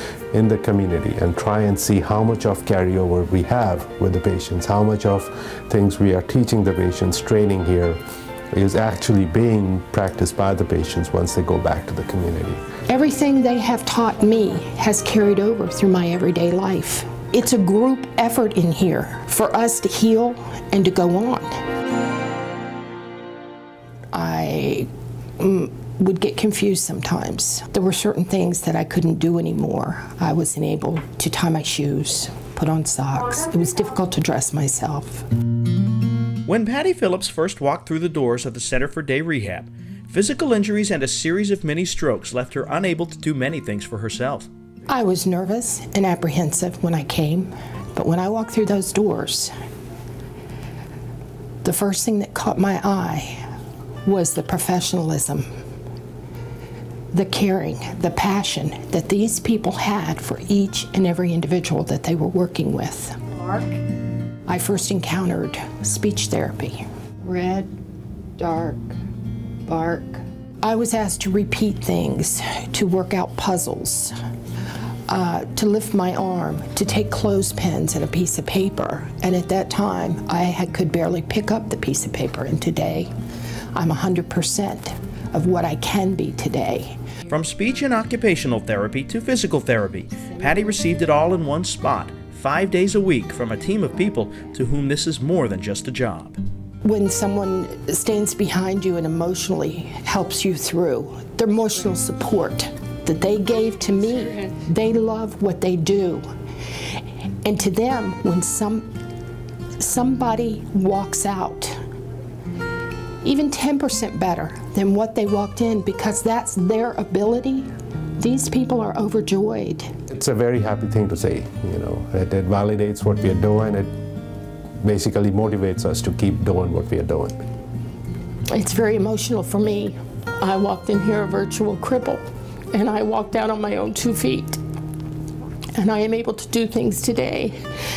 in the community, and try and see how much of carryover we have with the patients, how much of things we are teaching the patients, training here, is actually being practiced by the patients once they go back to the community. Everything they have taught me has carried over through my everyday life. It's a group effort in here for us to heal and to go on. I mm, would get confused sometimes. There were certain things that I couldn't do anymore. I wasn't able to tie my shoes, put on socks. It was difficult to dress myself. When Patty Phillips first walked through the doors of the Center for Day Rehab, physical injuries and a series of mini strokes left her unable to do many things for herself. I was nervous and apprehensive when I came, but when I walked through those doors, the first thing that caught my eye was the professionalism, the caring, the passion that these people had for each and every individual that they were working with. Mark. I first encountered speech therapy. Red, dark, bark. I was asked to repeat things, to work out puzzles, uh, to lift my arm, to take clothespins and a piece of paper. And at that time, I had, could barely pick up the piece of paper. And today, I'm 100% of what I can be today. From speech and occupational therapy to physical therapy, Patty received it all in one spot five days a week from a team of people to whom this is more than just a job. When someone stands behind you and emotionally helps you through, their emotional support that they gave to me, they love what they do. And to them, when some somebody walks out, even 10% better than what they walked in because that's their ability, these people are overjoyed. It's a very happy thing to say, you know. It, it validates what we are doing. It basically motivates us to keep doing what we are doing. It's very emotional for me. I walked in here a virtual cripple, and I walked out on my own two feet. And I am able to do things today